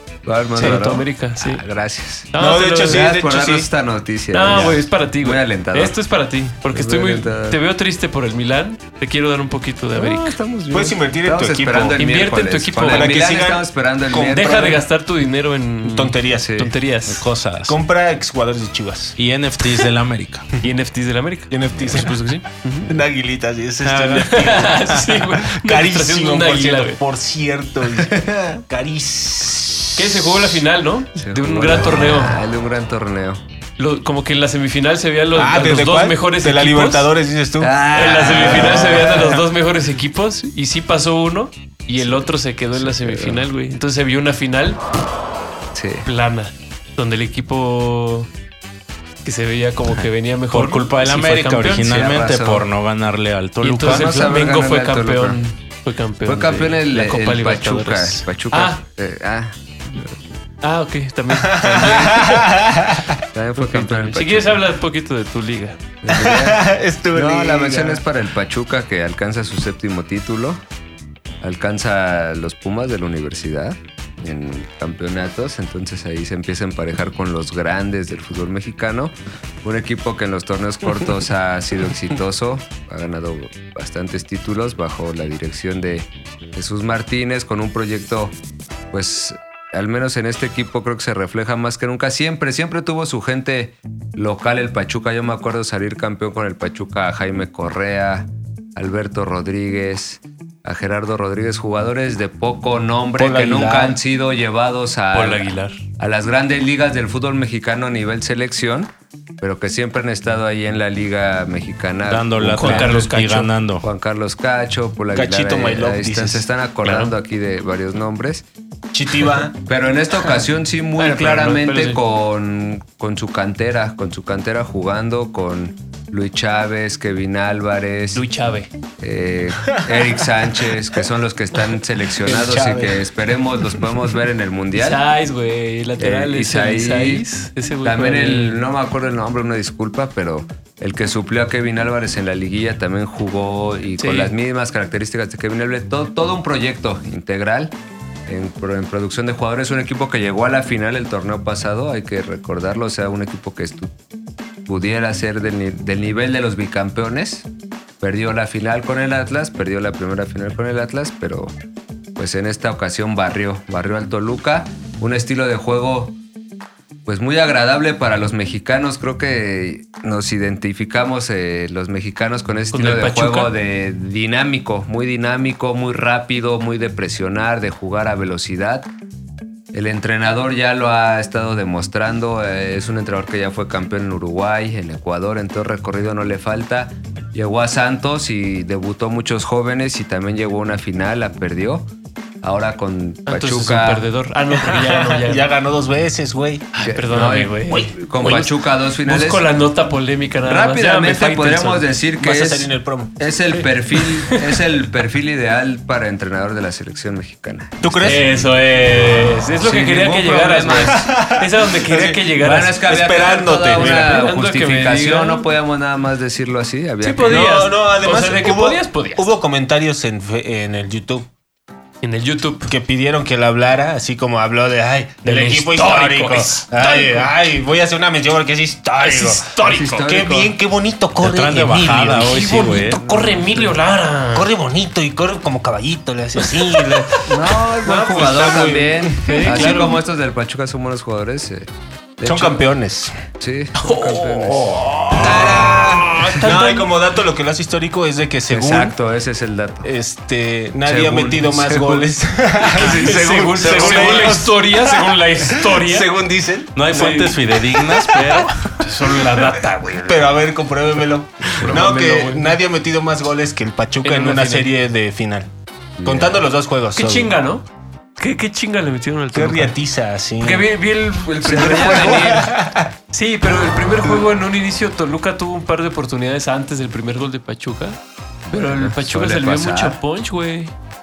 Va, hermano, Para tu ¿verdad? América, sí. Ah, gracias. No, No, te de lo- hecho sí, Gracias de por hecho darnos sí. esta noticia. No, Ya. güey, es para ti, güey. Muy alentador. Esto es para ti, porque Es estoy muy muy. alentador. Te veo triste por el Milán. Te quiero dar un poquito de No, América. estamos bien. Puedes invertir en tu Estamos equipo. esperando el Invierte en tu miércoles. equipo, Con el para que Milán sigan estamos esperando el con- miércoles. Deja de gastar tu dinero en Tonterías. Sí. tonterías Cosas. Compra exjugadores de Chivas. Y NFTs del América. y NFTs del América. Y NFTs. Por supuesto que sí. En aguilitas. y es este, pues, Ah, sí, güey. Una ilustración de Carísimo, un por águila, cierto. güey. Por cierto. y- Carísimo. Que se jugó la final, ¿no? Se De un jugó gran la torneo. final Ah, de un gran torneo. Lo- como que en la semifinal se veían los, a los ¿desde dos cuál? mejores Ah, De la equipos. Libertadores, Ah. dices tú. Ah. En la semifinal se veían a los dos mejores equipos y sí pasó uno y el otro se quedó en la semifinal, güey. Entonces se vio una final Sí. plana, donde el equipo que se veía como que venía mejor. Por culpa del sí fue América campeón. originalmente, Sí, arrasó. por no ganarle al Y Toluca. entonces el Vamos a ver Flamengo ganar fue al Toluca. campeón. Fue campeón. Fue campeón de el, la Copa el Pachuca. Libertadores. Pachuca. Ah, eh, ah, ah, ok, también. también fue campeón. el si quieres, Pachuca. habla un poquito de tu liga. Es tu No, liga. la mención es para el Pachuca que alcanza su séptimo título. Alcanza a los Pumas de la universidad en campeonatos. Entonces ahí se empieza a emparejar con los grandes del fútbol mexicano. Un equipo que en los torneos cortos ha sido exitoso. Ha ganado bastantes títulos bajo la dirección de Jesús Martínez con un proyecto pues al menos en este equipo creo que se refleja más que nunca. Siempre, siempre tuvo su gente local el Pachuca. Yo me acuerdo salir campeón con el Pachuca a Jaime Correa, Alberto Rodríguez, a Gerardo Rodríguez, jugadores de poco nombre Paul que Aguilar. nunca han sido llevados a, Paul Aguilar. a las grandes ligas del fútbol mexicano a nivel selección, pero que siempre han estado ahí en la liga mexicana. Dando Un la Juan Carlos y Cacho. ganando. Juan Carlos Cacho, Paul Aguilar, Cachito eh, My Love, ahí están, dices. se están acordando aquí de varios nombres. Chitiva. Pero en esta ocasión sí muy Bueno, pero no, claramente pero sí. con, con su cantera, con su cantera jugando con Luis Chávez, Kevin Álvarez, Luis Chávez. eh, Eric Sánchez, que son los que están seleccionados y Chávez. que esperemos los podemos ver en el Mundial. Isais, güey. Lateral Eh, es el Isaí. Isais. Ese güey También juega el, no me acuerdo el nombre, una disculpa, pero el que suplió a Kevin Álvarez en la liguilla también jugó y Sí. con las mismas características de Kevin Álvarez. Todo, todo un proyecto integral en, pro- en producción de jugadores. Un equipo que llegó a la final el torneo pasado, hay que recordarlo. O sea, un equipo que estu- pudiera ser del, ni- del nivel de los bicampeones. Perdió la final con el Atlas, perdió la primera final con el Atlas, pero pues en esta ocasión barrió, barrió al Toluca. Un estilo de juego pues muy agradable para los mexicanos. Creo que nos identificamos eh, los mexicanos con ese ¿Con estilo el de Pachuca? juego de dinámico, muy dinámico, muy rápido, muy de presionar, de jugar a velocidad. El entrenador ya lo ha estado demostrando. eh, es un entrenador que ya fue campeón en Uruguay, en Ecuador, en todo recorrido no le falta. Llegó a Santos y debutó muchos jóvenes y también llegó a una final, la perdió. Ahora con Ah, Entonces es un Pachuca. perdedor. Ah, no, porque ya no, ya. Ya ganó dos veces, güey. Ay, perdóname, No, eh, güey. con Oye, Pachuca dos finales. Busco la nota polémica nada más. Llámame Rápidamente Faitelson. podríamos decir que Vas a es, salir en el promo. es el perfil, es el perfil ideal para entrenador de la selección mexicana. ¿Tú crees? Eso es. Es lo Sin que quería que ningún llegaras, güey. problema. Es a donde quería que llegaras. Bueno, es que había que dar esperándote, toda mira, una esperando que me digan. justificación, no podíamos nada más decirlo así. Había Sí que- podía. No, no, además O sea, de que podías, podías. hubo comentarios en, fe- en el YouTube En el YouTube. que pidieron que la hablara, así como habló de, ay, del Del equipo histórico, histórico. Ay, histórico. ay, voy a hacer una mención porque es histórico. Es histórico. Es Qué histórico. bien, qué bonito corre traen de Emilio. bajada Qué hoy, sí, bonito. güey. Corre Emilio Lara. Corre bonito y corre como caballito, le hace así. le- No, es buen No, pues, jugador está muy- también. Sí, así claro. como estos del Pachuca son buenos jugadores. eh. De Son hecho, campeones. Sí, Oh. son campeones. No, y como dato lo que lo hace histórico es de que según Exacto, ese es el dato. este nadie ha Según, metido más según. goles. Sí, según, según la historia, según la historia. según dicen. No hay fuentes fidedignas, pero Solo la data, güey. Pero a ver, compruébemelo. No, Compruébamelo, que güey. nadie ha metido más goles que el Pachuca En en, una una final. serie de final. Contando los dos juegos. Qué son- chinga, ¿no? ¿Qué, qué chinga le metieron al Qué Toluca? riatiza, así. Porque vi, vi el, el primer veía juego. Sí, pero el primer juego en un inicio Toluca tuvo un par de oportunidades antes del primer gol de Pachuca. Pero el Bueno, Pachuca suele se le vio pasar. mucho punch, güey.